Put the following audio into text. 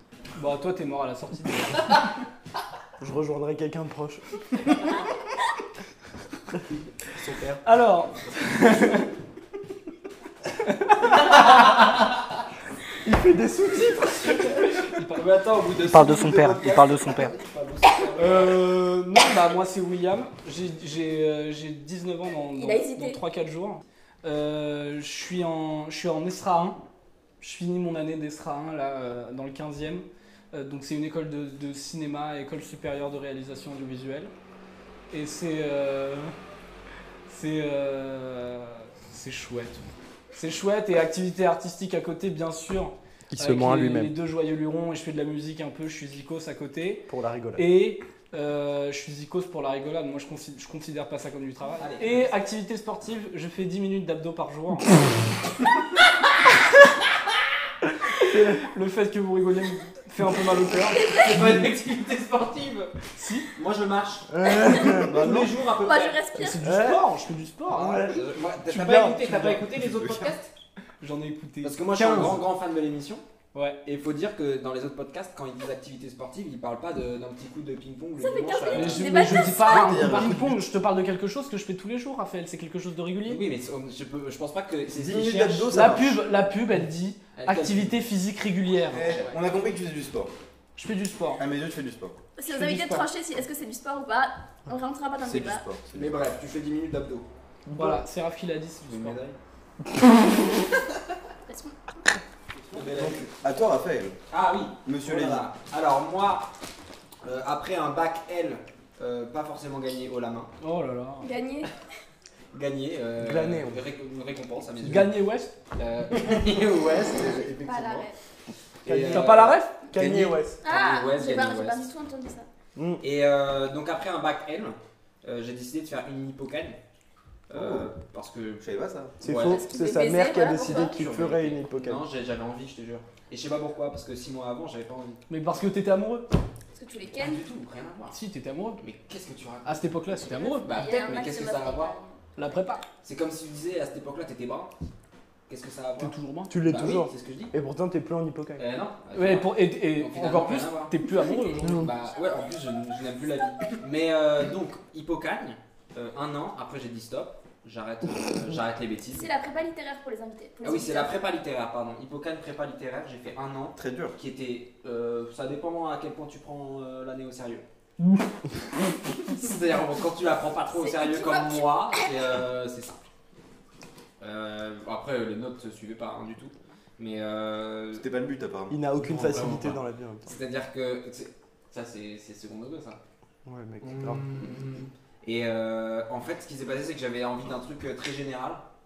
Bah, toi t'es mort à la sortie. Je rejoindrai quelqu'un de proche. Alors. Il fait des sous-titres Mais attends, au bout de Il parle de son père, il parle de son père. Euh. Non, bah, moi c'est William. J'ai- J'ai euh, j'ai 19 ans dans, Il a hésité. 3-4 jours. Euh, je suis en, je suis en ESRA 1. Je finis mon année d'ESRA 1 là, euh, dans le 15e. Euh, donc c'est une école de, de cinéma, école supérieure de réalisation audiovisuelle. Et c'est... euh, c'est... euh, c'est chouette. C'est chouette et activité artistique à côté, bien sûr. Il se Avec ment à les- lui-même. Les deux joyeux lurons et je fais de la musique un peu, je suis Zikos à côté. Pour la rigolade. Et euh, je suis Zikos pour la rigolade, moi je considère, je considère pas ça comme du travail. et activité sportive, je fais 10 minutes d'abdos par jour. Et le fait que vous rigoliez me fait un peu mal au cœur. C'est pas une activité sportive Si Moi je marche. Bah Tous non. les jours à peu Moi près. je respire. C'est du sport, je fais du sport. hein. Euh, moi, t'as- Tu T'as me pas gardes, écouté, tu t'as me pas gardes. écouté les autres podcasts J'en ai écouté. Parce que moi je suis un 15. grand grand fan de l'émission. Ouais. Et il faut dire que dans les autres podcasts, quand ils disent activité sportive, ils parlent pas de- d'un petit coup de ping-pong le dimanche. 15 à- Mais je, Des mais je dis pas bâtards, un ping-pong, je te parle de quelque chose que je fais tous les jours, Raphaël. C'est quelque chose de régulier. Oui, mais c'est- on- je, peux- je pense pas que 10 c'est ce qu'ils minutes cherchent. d'abdos, ça La marche. pub, la pub, elle dit Elle calcule. activité physique régulière. Eh, on a compris que tu faisais du sport. Je fais du sport. À mes yeux, tu fais du sport. Si fais vous du avez été sport. tranché, si est-ce que c'est du sport ou pas, on rentrera pas dans le C'est du débat. sport. c'est du Mais bref, tu fais 10 minutes d'abdos. Voilà, c'est Raph qui l'a dit, c'est du Une sport. médaille. Parce qu'on- sport. Une médaille. Donc, à toi, Raphaël. Ah oui, Monsieur Oh là Lévy. là. Alors moi, euh, après un bac L, euh, pas forcément gagné haut la main, Oh là là. Gagner. gagné, euh, Glané, une ré- une récompense à mes yeux. Gagner West Euh, Gagné Ouest, effectivement. Pas la ref. Et, T'as euh, pas la ref Kanye Kanye West. Ah, West, j'ai pas, Kanye j'ai pas West. du tout entendu ça. Et euh, donc après un bac L, euh, j'ai décidé de faire une hypocagne. Euh, Oh. Parce que Je savais pas ça. C'est Ouais. faux, Parce c'est qu'il sa fait mère baiser, qui a voilà décidé que pourquoi. tu ferais une hypocagne. Non, j'ai- j'avais envie, je te jure. Et je sais pas pourquoi, parce que 6 mois avant, j'avais pas envie. Mais parce que t'étais amoureux. Parce que tu les Pas kennes. du tout, rien à voir. Si, t'étais amoureux. Mais qu'est-ce que tu racontes À cette époque-là, c'était amoureux. Bah, Il y a peut-être, un mais max qu'est-ce de que ça a à masse voir La prépa. C'est comme si tu disais à cette époque-là, t'étais brun. Qu'est-ce que ça a à T'es voir toujours moins. Tu l'es Bah oui, toujours. c'est ce que je dis. Et pourtant, t'es plus en hypocagne. Euh, non. Ouais, et pour- et, et Donc, finalement, encore rien plus, à voir. t'es plus amoureux aujourd'hui. Bah ouais, en plus je, n- je n'aime plus la vie. Mais euh, donc, hypocagne, euh, un an, après j'ai dit stop, j'arrête euh, j'arrête les bêtises. C'est la prépa littéraire pour les invités. pour les Ah oui, c'est la auditeurs. prépa littéraire, pardon. Hypocagne, prépa littéraire, j'ai fait un an Très dur. qui était... euh, ça dépend à quel point tu prends euh, l'année au sérieux. C'est-à-dire bon, quand tu la prends pas trop au C'est- sérieux tu vois, comme tu- moi, c'est euh, c'est simple. Euh, après, euh, les notes ne suivaient pas hein, du tout. Mais euh, C'était pas le but, apparemment. Il n'a aucune Non, facilité vraiment pas. dans la vie en même temps. c'est-à-dire que... c'est- Ça, c'est c'est second degré, ça. Ouais, mec, Mm. c'est grave. Et euh, en fait, ce qui s'est passé, c'est que j'avais envie d'un truc euh, très général.